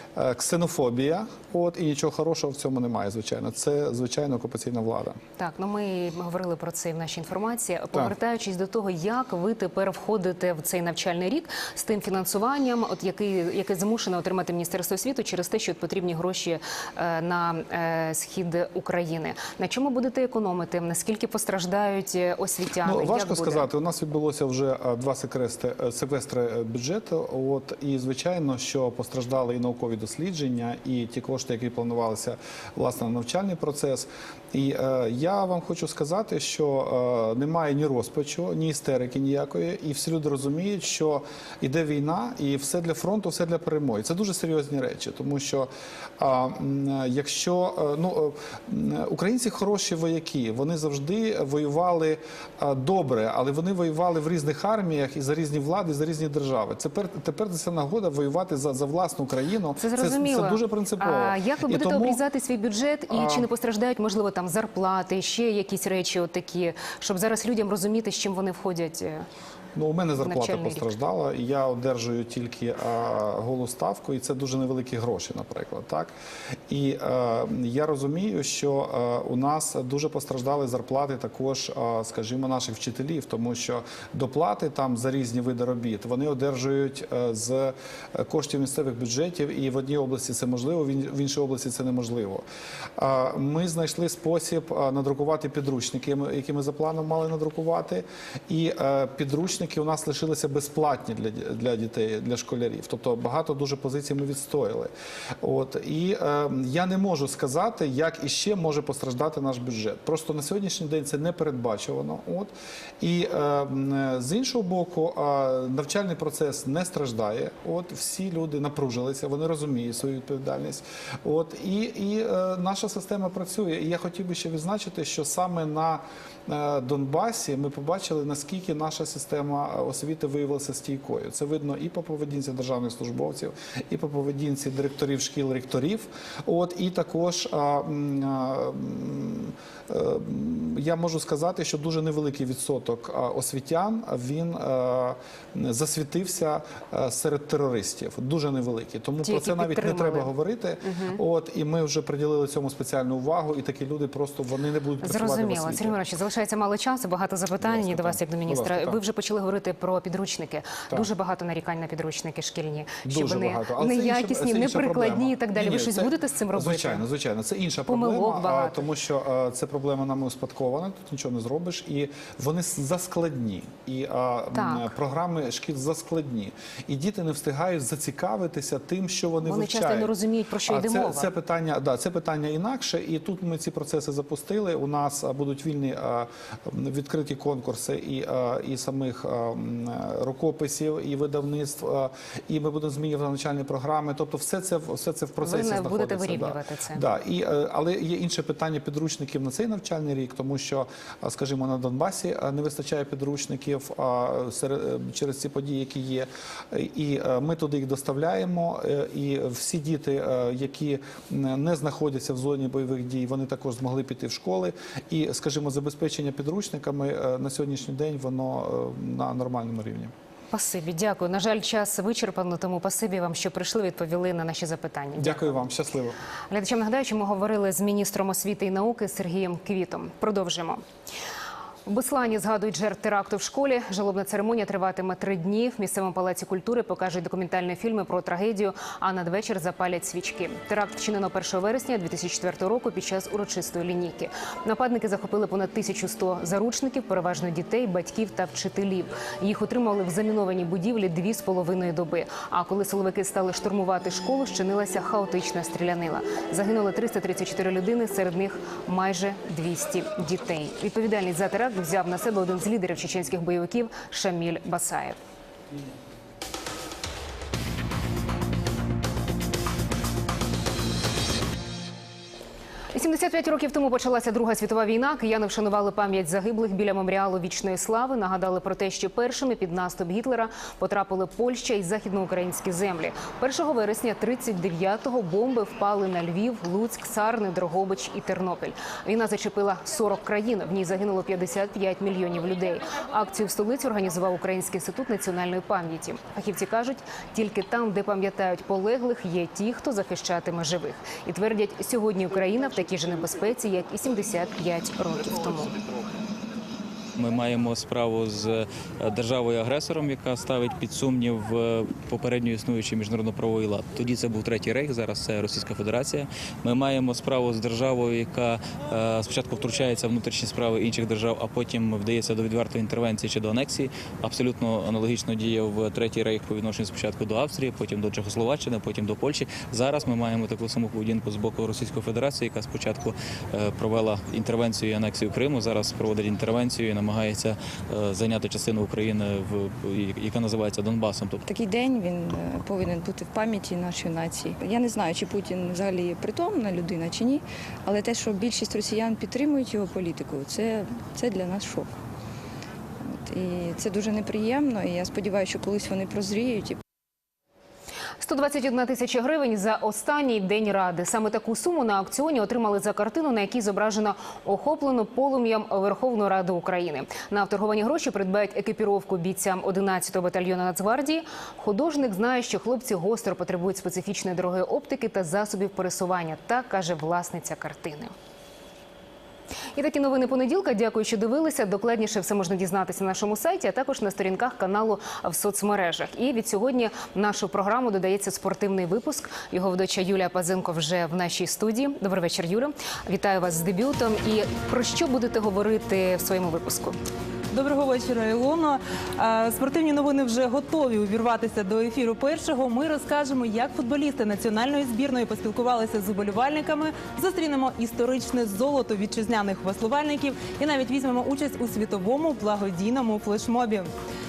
Ксенофобія, от і нічого хорошого в цьому немає. Звичайно, це звичайно окупаційна влада. Так, ну ми говорили про це і в нашій інформації. Повертаючись до того, як ви тепер входите в цей навчальний рік з тим фінансуванням, от який яке змушене отримати міністерство освіти через те, що от потрібні гроші е, на е, схід України. На чому будете економити? Наскільки постраждають е, освітяни? Ну, Як важко буде? сказати. У нас відбулося вже е, два секрести, е, секвестри е, бюджету. От і звичайно, що постраждали і наукові дослідження, і ті кошти, які планувалися власне на навчальний процес. І е, я вам хочу сказати, що е, немає ні розпачу, ні істерики ніякої, і всі люди розуміють, що іде війна, і все для фронту, все для перемоги. Це дуже серйозні речі, тому що м, якщо е, ну е, українці хороші вояки, вони завжди воювали а, добре, але вони воювали в різних арміях і за різні влади, за різні держави. Тепер тепер це нагода воювати за, за власну країну. Це зрозуміло. це, дуже принципово. А як ви будете тому- обрізати свій бюджет і А. чи не постраждають, можливо, там зарплати, ще якісь речі, от такі, щоб зараз людям розуміти, з чим вони входять? Ну, у мене зарплата постраждала, і я одержую тільки а, голу ставку, і це дуже невеликі гроші, наприклад. Так і е, я розумію, що е, у нас дуже постраждали зарплати також, е, скажімо, наших вчителів, тому що доплати там за різні види робіт вони одержують е, з коштів місцевих бюджетів, і в одній області це можливо, в іншій області це неможливо. Е, Ми знайшли спосіб надрукувати підручники, які ми за планом мали надрукувати, і е, підручники у нас лишилися безплатні для, для дітей, для школярів. Тобто багато дуже позицій ми відстояли. От і е, я не можу сказати, як іще може постраждати наш бюджет. Просто на сьогоднішній день це не передбачувано. От і е, з іншого боку, е, навчальний процес не страждає. От всі люди напружилися, вони розуміють свою відповідальність. От і, і е, наша система працює. І я хотів би ще відзначити, що саме на Донбасі ми побачили, наскільки наша система освіти виявилася стійкою. Це видно і по поведінці державних службовців, і по поведінці директорів шкіл, ректорів. От і також а, а, м, е, я можу сказати, що дуже невеликий відсоток освітян він е, засвітився е, серед терористів. Дуже невеликий. Тому Ті, про це навіть не треба говорити. От і ми вже приділили цьому спеціальну увагу, і такі люди просто вони не будуть працювати в Зрозуміло. освіті. Залишається мало часу, багато запитань до вас, як до міністра. Ви вже почали говорити про підручники. Так. Дуже багато нарікань на підручники шкільні, що вони багато. Але неякісні, неприкладні і так далі. Ні, Ви щось це- будете з цим робити? Звичайно, звичайно. Це інша Помилок проблема, багато. тому що це проблема нами успадкована, тут нічого не зробиш. І вони заскладні. І Так. програми шкіл заскладні. І діти не встигають зацікавитися тим, що вони, Вони вивчають. часто не розуміють, про що йде це, мова. Це питання, да, це питання інакше, і тут ми ці процеси запустили. У нас будуть вільні відкриті конкурси і, і самих рукописів, і видавництв, і ми будемо змінювати навчальні програми. Тобто, все це все це в процесі не знаходиться. будете да. це. Да. І, е, але є інше питання підручників на цей навчальний рік, тому що, скажімо, на Донбасі не вистачає підручників е, через ці події, які є. І е, ми туди їх доставляємо. е, І всі діти, е, які не знаходяться в зоні бойових дій, вони також змогли піти в школи. І, скажімо, забезпечення підручниками е, на сьогоднішній день воно е, на нормальному рівні. Пасибі, дякую. На жаль, час вичерпано, тому пасибі вам, що прийшли, відповіли на наші запитання. Дякую вам, щасливо. Глядачам нагадаю, що ми говорили з міністром освіти і науки Сергієм Квітом. Продовжимо. В Беслані згадують жертв теракту в школі. Жалобна церемонія триватиме три дні. В місцевому палаці культури покажуть документальні фільми про трагедію, а надвечір запалять свічки. Теракт вчинено 1 вересня 2004 року під час урочистої лінійки. Нападники захопили понад 1100 заручників, переважно дітей, батьків та вчителів. Їх утримували в замінованій будівлі дві з половиною доби. А коли силовики стали штурмувати школу, щинилася хаотична стрілянина. Загинули 334 людини, серед них майже 200 дітей. Відповідальність за теракт взяв на себе один з лідерів чеченських бойовиків Шаміль Басаєв. І 75 років тому почалася Друга світова війна. Кияни вшанували пам'ять загиблих біля меморіалу вічної слави. Нагадали про те, що першими під наступ Гітлера потрапили Польща і західноукраїнські землі. 1 вересня 39-го бомби впали на Львів, Луцьк, Сарни, Дрогобич і Тернопіль. Війна зачепила 40 країн. В ній загинуло 55 мільйонів людей. Акцію в столиці організував Український інститут національної пам'яті. Фахівці кажуть, тільки там, де пам'ятають полеглих, є ті, хто захищатиме живих. І твердять, сьогодні Україна в такій же небезпеці, як і 75 років тому. Ми маємо справу з е, державою-агресором, яка ставить під сумнів е, попередньо існуючий міжнародно-правовий лад. Тоді це був третій рейх, зараз це Російська Федерація. Ми маємо справу з державою, яка е, спочатку втручається в внутрішні справи інших держав, а потім вдається до відвертої інтервенції чи до анексії. Абсолютно аналогічно діяв третій рейх по відношенню спочатку до Австрії, потім до Чехословаччини, потім до Польщі. Зараз ми маємо таку саму поведінку з боку Російської Федерації, яка спочатку провела інтервенцію і анексію Криму, зараз проводить інтервенцію і намагається е, зайняти частину України, яка називається Донбасом. Тобто Такий день він е, повинен бути в пам'яті нашої нації. Я не знаю, чи Путін взагалі притомна людина чи ні, але те, що більшість росіян підтримують його політику, це, це для нас шок. І це дуже неприємно. І я сподіваюся, що колись вони прозріють 121 тисяча гривень за останній день ради. Саме таку суму на аукціоні отримали за картину, на якій зображено охоплено полум'ям Верховної Ради України. На вторговані гроші придбають екіпіровку бійцям 11-го батальйону Нацгвардії. Художник знає, що хлопці гостро потребують специфічної дорогої оптики та засобів пересування. Так каже власниця картини. І такі новини понеділка. Дякую, що дивилися. Докладніше все можна дізнатися на нашому сайті, а також на сторінках каналу в соцмережах. І від сьогодні в нашу програму додається спортивний випуск. Його ведуча Юлія Пазенко вже в нашій студії. Добрий вечір, Юля. Вітаю вас з дебютом. І про що будете говорити в своєму випуску? Доброго вечора, Ілоно. Е, Спортивні новини вже готові увірватися до ефіру першого. Ми розкажемо, як футболісти національної збірної поспілкувалися з уболівальниками. Зустрінемо історичне золото вітчизняних веслувальників і навіть візьмемо участь у світовому благодійному флешмобі.